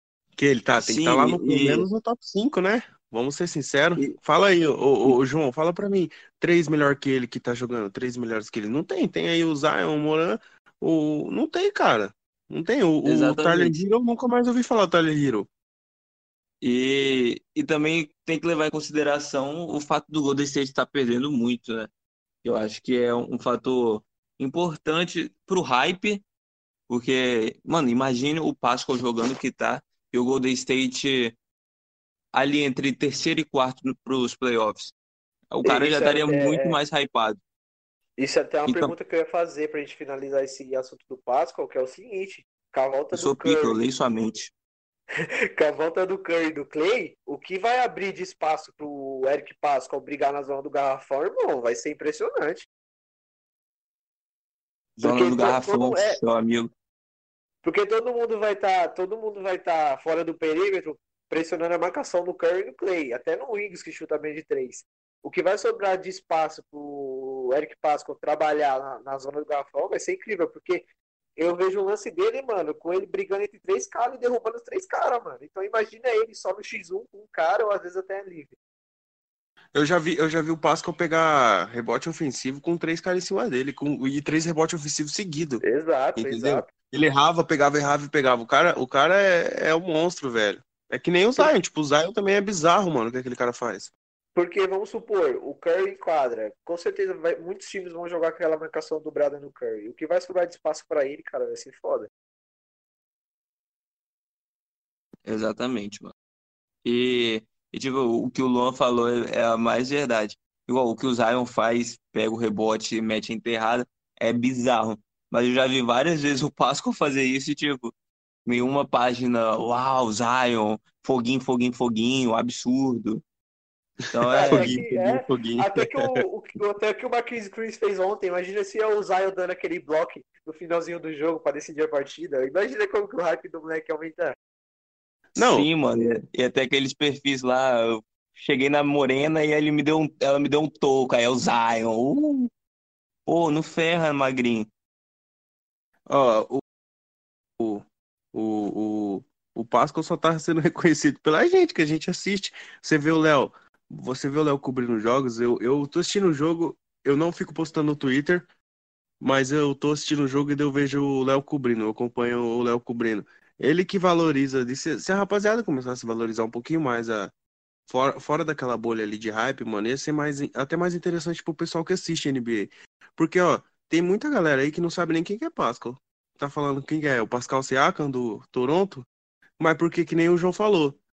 Que ele tá, tem que estar tá lá no, pelo menos no top 5, né? Vamos ser sinceros. E... Fala aí, o, João, fala para mim. Três melhor que ele que tá jogando, três melhores que ele. Não tem. Tem aí o Zion, o Moran. O... Não tem, cara. Não tem. O, o Tyler Hero, eu nunca mais ouvi falar do Tyler Hero. E, e também tem que levar em consideração o fato do Golden State estar tá perdendo muito, né? Eu acho que é um fator importante pro hype, porque, mano, imagine o Pascal jogando que tá e o Golden State ali entre terceiro e quarto para os playoffs. O cara Isso já estaria é, muito é... mais hypado. Isso é até uma então... pergunta que eu ia fazer para a gente finalizar esse assunto do Pascal, que é o seguinte: com a volta eu sou do Curry, eu leio sua mente. com a volta do Curry e do Clay, o que vai abrir de espaço para o Eric Pascal brigar na zona do garrafão, irmão, vai ser impressionante. Zona do garrafão, é... seu amigo. Porque todo mundo vai estar, tá, todo mundo vai estar tá fora do perímetro, pressionando a marcação no Curry e no Clay, até no Wings que chuta bem de três. O que vai sobrar de espaço pro Eric Pascal trabalhar na, na zona do garrafão vai ser incrível, porque eu vejo o lance dele, mano, com ele brigando entre três caras e derrubando os três caras, mano. Então imagina ele só no X1 com um cara ou às vezes até livre. Eu já vi, eu já vi o Pascal pegar rebote ofensivo com três caras em cima dele, com, e três rebotes ofensivos seguidos. Exato, entendeu? exato. Ele errava, pegava, errava e pegava. O cara, o cara é, é um monstro, velho. É que nem o Zion, tipo, o Zion também é bizarro, mano, o que aquele cara faz. Porque, vamos supor, o Curry enquadra. Com certeza, vai, muitos times vão jogar aquela marcação dobrada no Curry. O que vai sobrar de espaço para ele, cara, vai ser foda. Exatamente, mano. E E, tipo, o que o Luan falou é, é a mais verdade. Igual o que o Zion faz, pega o rebote e mete enterrada, é bizarro. Mas eu já vi várias vezes o Pascal fazer isso e, tipo, em uma página, uau, Zion, foguinho, foguinho, foguinho, absurdo. Então é, É, foguinho, que- foguinho, é, foguinho. Até que o, o, até que o Marquis Chris fez ontem. Imagina se é o Zion dando aquele bloco no finalzinho do jogo pra decidir a partida. Imagina como que o hype do moleque aumenta. Não. Sim, mano. e- E até aqueles perfis lá, eu cheguei na Morena e ele me deu um, ela me deu um toco, aí é o Zion. Uh, pô, não ferra, magrinho. Ó, o, o, o, o, Pascal só tá sendo reconhecido pela gente, que a gente assiste. Você vê o Léo, você vê o Léo cobrindo jogos, eu, eu tô assistindo o jogo, eu não fico postando no Twitter, mas eu tô assistindo o jogo e eu vejo o Léo cobrindo, eu acompanho o Léo cobrindo. Ele que valoriza, se, se a rapaziada começasse a valorizar um pouquinho mais a fora, fora daquela bolha ali de hype, mano, ia ser mais, até mais interessante pro pessoal que assiste NBA. Porque, ó, tem muita galera aí que não sabe nem quem que é Pascal. Tá falando quem que é? O Pascal Siakam do Toronto? Mas porque que nem o João falou.